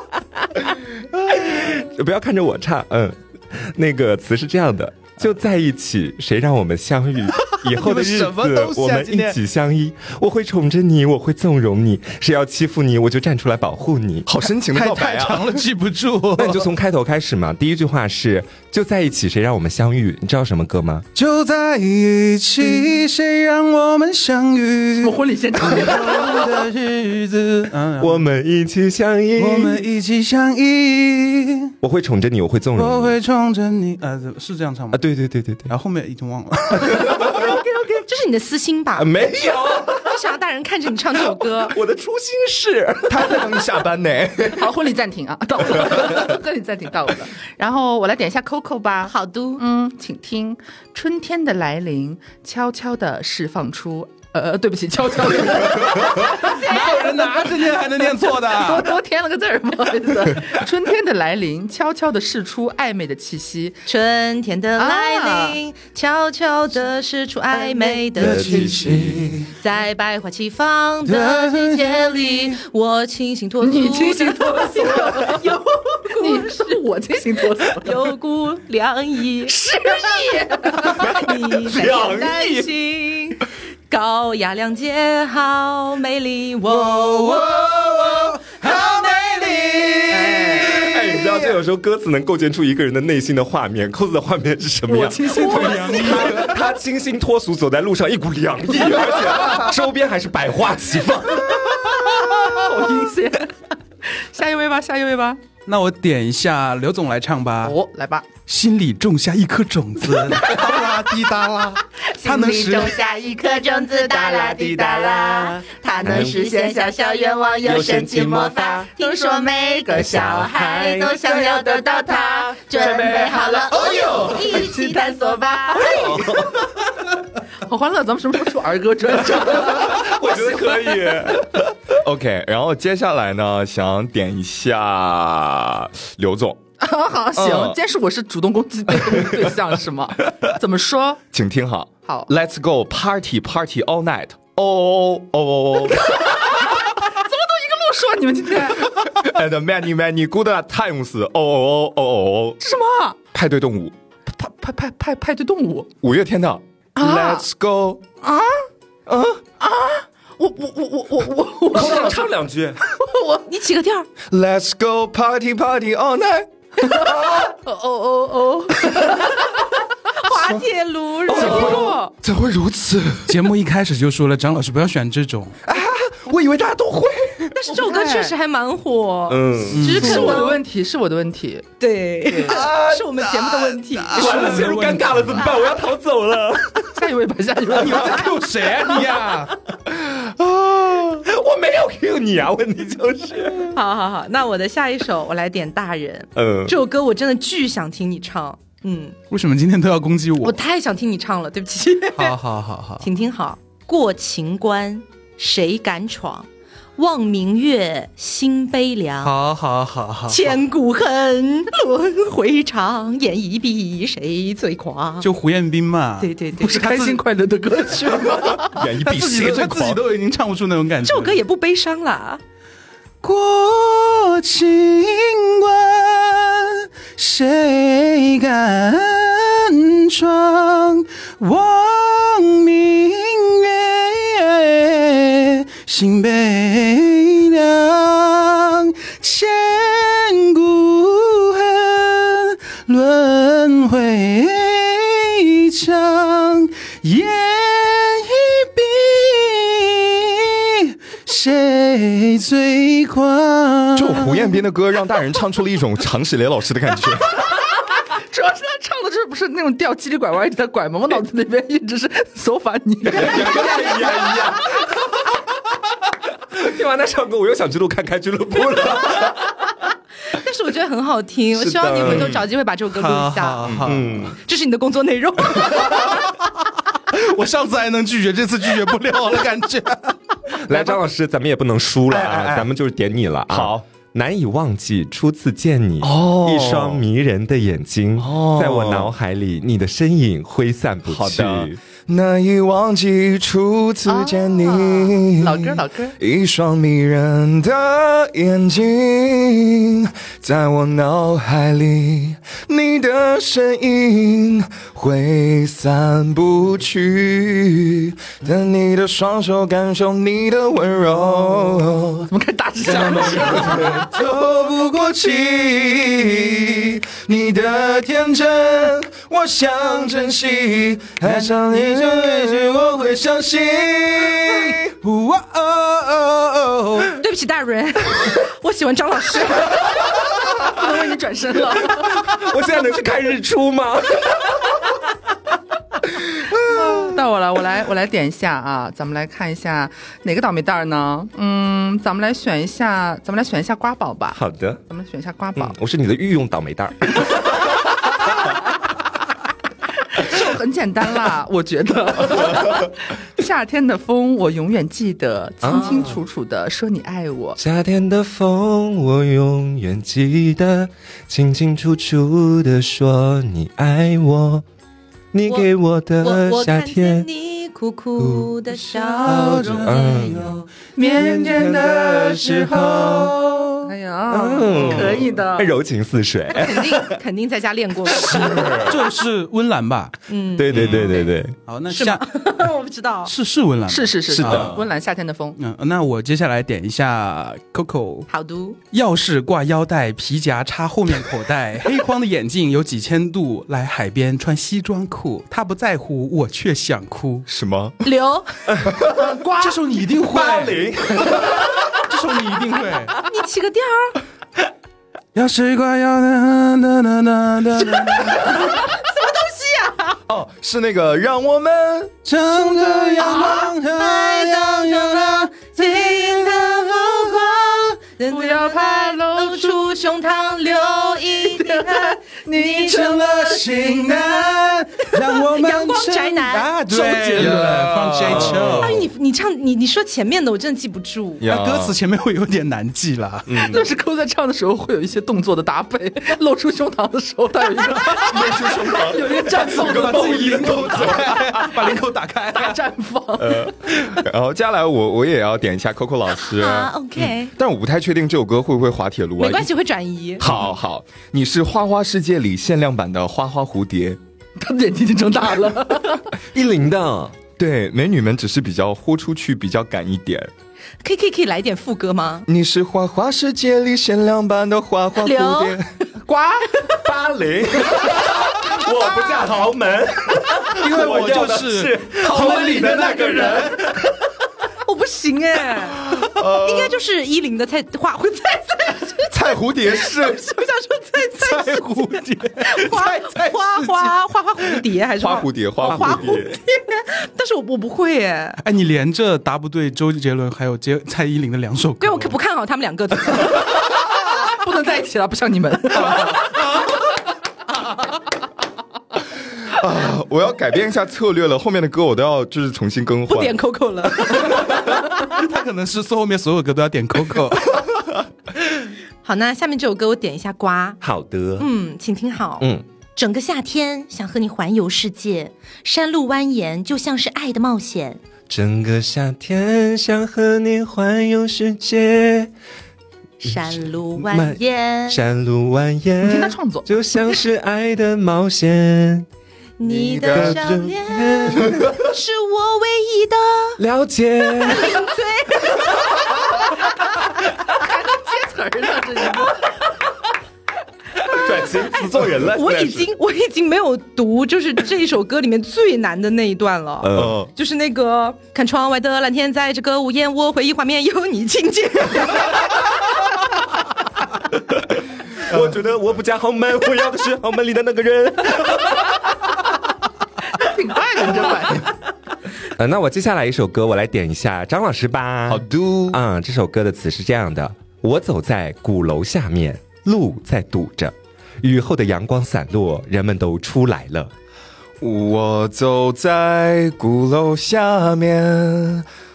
不要看着我唱。嗯，那个词是这样的：就在一起，谁让我们相 遇？以后的日子你们什么东西啊我们今天一起相依。我会宠着你，我会纵容你。谁要欺负你，我就站出来保护你。好深情的太告白太啊！长了，记不住。那你就从开头开始嘛。第一句话是就在一起，谁让我们相遇？你知道什么歌吗？就在一起，谁让我们相遇我？婚礼现场，的日子，嗯我们一起相依。我们一起相依，我会宠着你，我会纵我容你。会宠着你。啊，是这样唱吗啊，？对对对对对。然后后面已经忘了。这是你的私心吧啊，？没有，。不想让大人看着你唱这首歌我的初心是，他在等你下班呢。 好，婚礼暂停啊，到了， 婚礼暂停到了。然后我来点一下 Coco 吧。好都，嗯，请听春天的来临，悄悄地释放出。呃，对不起，悄悄地， 哪有人拿着念还能念错多的？多添了个字儿，不好意 思。春天的来临，悄悄地释出暧昧的气息，春天的啊来临，悄悄地释出暧昧的气息，在百花齐放的季节里，我清新脱俗，你清新脱俗， 有你是我清新脱俗了。有股凉意，诗意，你在担心。高雅亮洁，好美丽，哦哦我好美丽，哎，你知道这有时候歌词能构建出一个人的内心的画面，扣子的画面是什么样？新脱凉他他清新脱俗，走在路上一股凉意，而且周边还是百花齐放。好阴险。 下一位吧，下一位吧。那我点一下刘总来唱吧。哦，来吧。 心里种下一颗种 子，哒啦滴哒啦， 它能实下一颗种子，哒啦滴哒啦，它能实现小小愿望，又神奇魔法。听说每个小孩都想要得到它，准备好了，哦哟，一起探索吧。好欢乐，咱们什么时候出儿歌专场？ 我觉得可以。 OK，然后接下来呢，想点一下刘总，好，行，今天是我是主动攻击被动的对象是吗？ 怎么说？请听好。好，Let's go party party all night。哦哦哦哦不说你们今 天 ，and many many good times。哦哦哦哦哦，这什么派对动物，派派派派派对动物？五月天啊的。Let's go。我我我我我我我我唱两句，你起个调儿， Let's go party party all night。哦哦哦哦， 滑铁卢人。没听哦过。怎会如此？节目一开始就说了，张老师不要选这种，啊我以为大家都会。但是这首歌确实还蛮火，嗯，只是是可我的能问题，是我的问题。对，是我们节目的问题。完了，陷入尴尬了，怎么啊办？我要逃走了。下一位吧，下一位。 Q 谁啊你呀？ 啊我没有 Q 你啊，问题就是，好好好，那我的下一首我来点《大人》嗯这，首歌，我真的巨想听你唱，嗯，为什么今天都要攻击我我？太想听你唱了，对不起。好好好好，请听好：过秦关，谁敢闯？望明月，心悲凉。好好好好，千古恨，轮回长。眼一闭，谁最狂？就胡彦斌嘛，对对对 不，是开心快乐的歌曲吗？演一他比自己谁都最他自己狂？都已经唱不出那种感觉。这首歌也不悲伤啦。过秦关，谁敢闯？望明月，心悲凉。千古恨，轮回长。眼一闭，谁最 狂？就胡彦斌的歌让大人唱出了一种常石磊老师的感 觉。 主要是他唱的这不是那种调叽里拐弯一直在拐吗？我脑子里边一直是手法 你。哎呀哎呀！听完那首歌，我又想去录看开俱乐部了。但是我觉得很好听，我希望你回头找机会把这首歌录好一好下，好，这是你的工作内容。我上次还能拒绝，这次拒绝不了了，感觉。来，张老师，咱们也不能输了啊，咱们就是点你了啊。好，难以忘记初次见你，哦一双迷人的眼睛，哦在我脑海里，你的身影挥散不去。好的难以忘记初次见你，啊老歌老歌，一双迷人的眼睛，在我脑海里，你的身影挥散不去。等你的双手感受你的温柔，怎么开始打起来 了？透不过气，你的天真，我想珍惜，爱上你这也许我会相信。哇哦哦哦对不起，大人，我喜欢张老师，不能为你转身了。我现在能去看日出吗？到我了，我来我来点一下啊，咱们来看一下哪个倒霉蛋儿呢？嗯，咱们来选一下，咱们来选一下瓜宝吧。好的，咱们选一下瓜宝嗯，，我是你的御用倒霉 蛋儿。就很简单啦，我觉得。夏天的风我永远记得，清清楚楚的说你爱我。夏天的风，我永远记得，清清楚楚的说你爱我，你我给我的我我夏看见天。嗯你苦苦的笑笑容着也有，腼腆的时候，哎呀，可以的。嗯柔情似 水，哎肯定肯定在家练过， 这是温岚吧？对对对对对，好，那下嗯 我不知道。是是温岚吧，是是是是的温岚夏天的风，嗯，那我接下来点一下 Coco，好读，钥匙挂腰带，皮夹插后面口袋， 黑框的眼镜有几千度，来海边穿西装裤，他不在乎，我却想哭。 什么？刘，这首你一定会，八零，这首你一定会。 你起个调儿，钥匙挂腰带，哒哒哒哒哒，哦，是那个让我们乘着阳光，太阳阳光，尽的浮光，不要怕露出胸膛，留一点汗。你 成了型男，让我 们阳光宅男啊，对，周杰伦放 J 哎， Chill。你你唱你你说前面的我真的记不住，那歌词前面会有点难记了， 但是抠在唱的时候会有一些动作的搭配，露出胸膛的时候，他有一个露出胸膛， 有一个绽放把的自己领口 打开，把领口打开。大 绽放。然后接下来我我也要点一下 Coco 老师啊，OK 嗯但我不太确定这首歌会不会滑铁卢啊。没关系，会转移。好好，你是花花世界里限量版的花花蝴蝶，他的眼睛已经睁大了，一零的，对，美女们只是比较豁出去，比较敢一点。可以可以可以来点副歌吗？你是花花世界里限量版的花花蝴刘 蝶，瓜八零， 我不嫁豪 门， 因为我要就的是豪门里的那个人。我不行 哎，呃应该就是依林的菜花会菜菜，菜蝴蝶是 我想说菜菜菜蝴蝶，花花花花花蝴蝶还是花蝴蝶，花蝴蝶。但是我我不会哎， 哎，你连着答不对周杰伦还有杰蔡依林的两首歌，对我可不看好他们两个。不能在一起了，不像你们。啊我要改变一下策略了，后面的歌我都要就是重新更 不换。点 Coco 了， 他可能是所后面所有歌都要点 Coco。好，那下面这首歌我点一下瓜，好的，嗯，请听好，嗯，整个夏天想和你环游世界，山路蜿蜒就像是爱的冒险，整个夏天想和你环游世界，山路蜿蜒，山路蜿蜒。嗯你听他创作就像是爱的冒险。你的想念是我唯一 的。了解， 接词儿呢，这是转型词作人了我已经我已经没有读，就是这一首歌里面最难的那一段了。嗯，就是那个看窗外的蓝天，在这歌舞燕窝，回忆画面有你亲近。我觉得我不嫁豪门，我要的是豪门里的那个人。 挺快的，你这 玩意儿。呃，那我接下来一首歌，我来点一下张老师吧。好嘟，嗯，这首歌的词是这样的：我走在鼓楼下面，路在堵着，雨后的阳光散落，人们都出来了。我走在鼓楼下面，